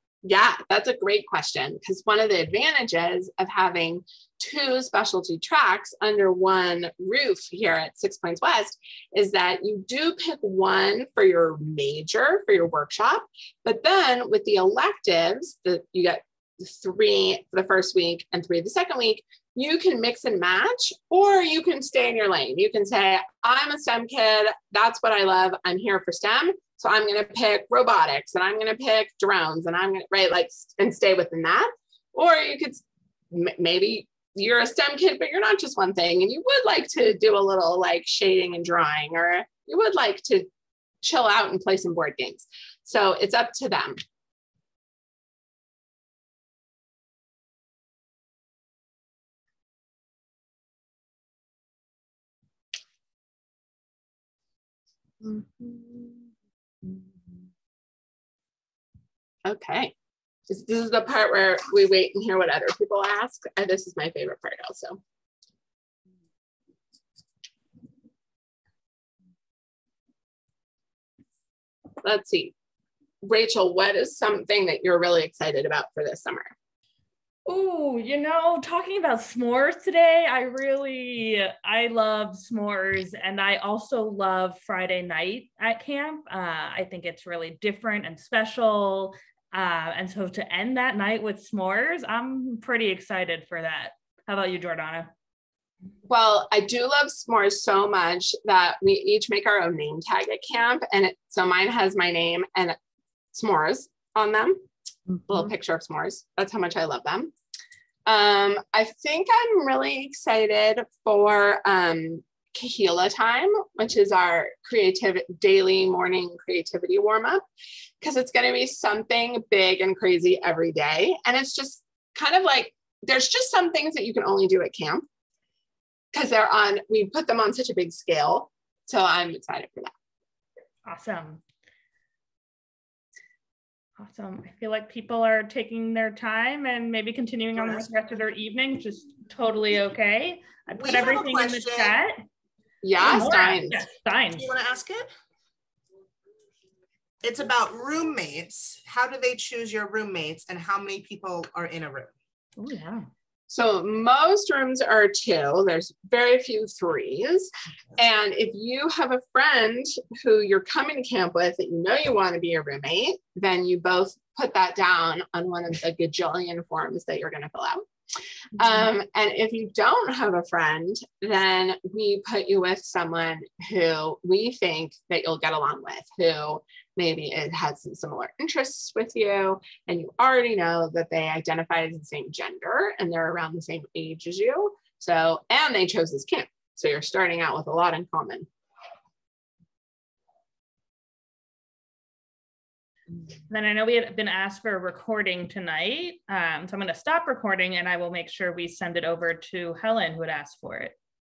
Yeah, that's a great question because one of the advantages of having two specialty tracks under one roof here at Six Points West is that you do pick one for your major for your workshop, but then with the electives that you get three for the first week and three the second week, you can mix and match, or you can stay in your lane. You can say, I'm a STEM kid. That's what I love. I'm here for STEM. So I'm going to pick robotics and I'm going to pick drones and I'm going to, right, like, and stay within that. Or you could maybe you're a STEM kid, but you're not just one thing. And you would like to do a little like shading and drawing, or you would like to chill out and play some board games. So it's up to them. Mm-hmm. Okay. This, this is the part where we wait and hear what other people ask. And this is my favorite part also. Let's see. Rachel, what is something that you're really excited about for this summer? Oh, you know, talking about s'mores today, I really I love s'mores and I also love Friday night at camp. Uh, I think it's really different and special. Uh, and so to end that night with s'mores, I'm pretty excited for that. How about you, Jordana? Well, I do love s'mores so much that we each make our own name tag at camp. And it, so mine has my name and s'mores on them mm-hmm. little picture of s'mores. That's how much I love them. Um, I think I'm really excited for um, Kahila time, which is our creative daily morning creativity warm up, because it's going to be something big and crazy every day. And it's just kind of like there's just some things that you can only do at camp because they're on, we put them on such a big scale. So I'm excited for that. Awesome. Awesome. I feel like people are taking their time and maybe continuing on the rest of their evening, which is totally okay. I put everything in the chat. Yeah, Stein. Yes, Stein. Do you want to ask it? It's about roommates. How do they choose your roommates and how many people are in a room? Oh, yeah. So most rooms are two. There's very few threes. And if you have a friend who you're coming to camp with that you know you want to be a roommate, then you both put that down on one of the gajillion forms that you're going to fill out. Mm-hmm. Um, and if you don't have a friend, then we put you with someone who we think that you'll get along with, who maybe it has some similar interests with you, and you already know that they identify as the same gender and they're around the same age as you. So, and they chose this camp. So you're starting out with a lot in common. Then I know we had been asked for a recording tonight. Um, so I'm going to stop recording and I will make sure we send it over to Helen who had asked for it.